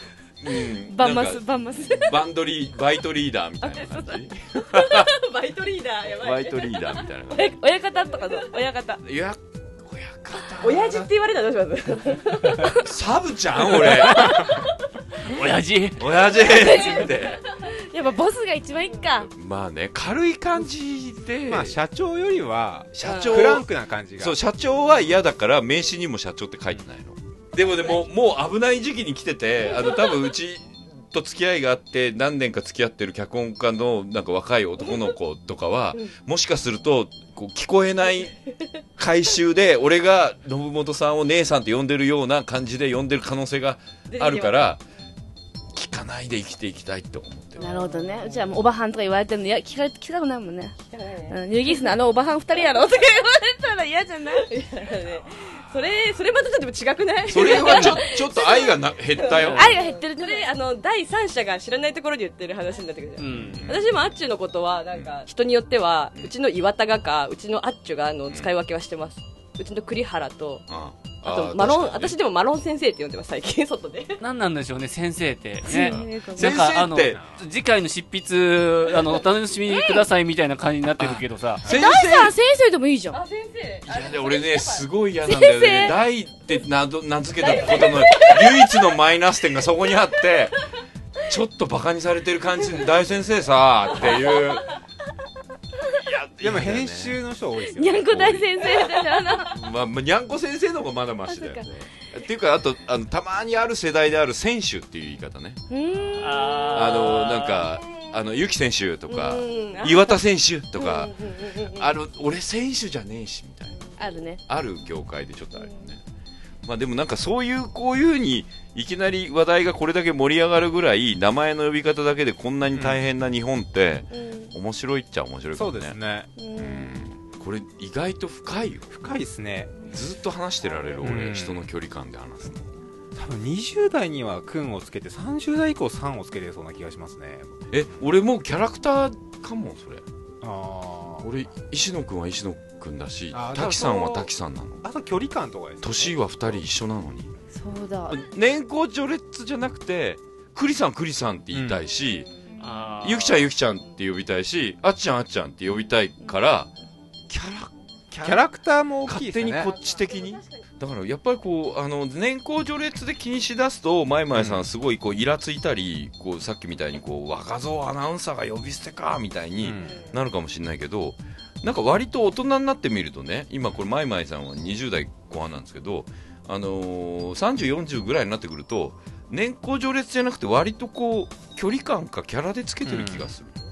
うん、バンマなスんかバンマス バンドリーバイトリーダーみたいな感じ バイトリーダーやばバいイトリーダーみたいな感親方とかどう親方じいや親父って言われたらどうしますサブちゃん俺親父親父ってやっぱボスが一番いいかまあね軽い感じで、まあ社長よりは社長フランクな感じがそう社長は嫌だから名刺にも社長って書いてないのでもでももう危ない時期に来ててあの多分うちと付き合いがあって何年か付き合ってる脚本家のなんか若い男の子とかはもしかするとこう聞こえない回収で俺が信本さんを姉さんって呼んでるような感じで呼んでる可能性があるから聞かないで生きていきたいって思ってるなるほどねうちはもうおばはんとか言われてるのいや聞か聞きたくないもんねうん、ニューギースのあのおばはん二人やろとか言われたら嫌じゃない それそれまたちょっと違くないそれはちょちょっと愛がな減ったよ愛が減ってるそねれあの第三者が知らないところで言ってる話になってくるじゃんうん私もあっちゅうのことはなんか人によってはうちの岩田がかうちのあっちゅうがあの使い分けはしてますうちの栗原とああとマロン、私私でもマロン先生って呼んでます最近外で何なんでしょうね先生ってね生ってなんかあの次回の執筆あのお楽しみくださいみたいな感じになってるけどさ先第生三先生でもいいじゃん あ先生いやで俺ねすごい嫌なんだよね大って名ど名付けたことの唯一のマイナス点がそこにあってちょっとバカにされてる感じで大先生さっていうでも編集の人多いですよにゃねんこ大先生みたいなあのまあ、まあにゃんこ先生の方がまだましだよねっていうかあとあのたまにある世代である選手っていう言い方ねああのなんかあのゆき選手とかうんあ岩田選手とかあの俺選手じゃねえしみたいなあるねある業界でちょっとあるよね、まあ、でもなんかそういうこういうふうにいきなり話題がこれだけ盛り上がるぐらい名前の呼び方だけでこんなに大変な日本って面白いっちゃ面白いかそもうねですねうんこれ意外と深いよ深いですねずっと話してられる俺、うん人の距離感で話すの多分20代には「くん」をつけて30代以降「さん」をつけてそうな気がしますねえ俺もうキャラクターかもそれああ俺石野君は石野君だしあー滝さんはだからその滝さんなのあと距離感とかですね年は2人一緒なのにそうだ年功序列じゃなくて栗さん栗さんって言いたいし、あーゆきちゃんゆきちゃんって呼びたいしあっちゃんあっちゃんって呼びたいからキャラキャラクターも大きい勝で手すにねこっち的にだからやっぱりこうあの年功序列で気にしだすとまいまいさんすごいこうイラついたりこうさっきみたいにこう若造アナウンサーが呼び捨てかみたいにうんなるかもしれないけどなんか割と大人になってみるとね今これまいまいさんは20代後半なんですけど、あのー、3040ぐらいになってくると年功序列じゃなくて割とこう距離感かキャラでつけてる気がする、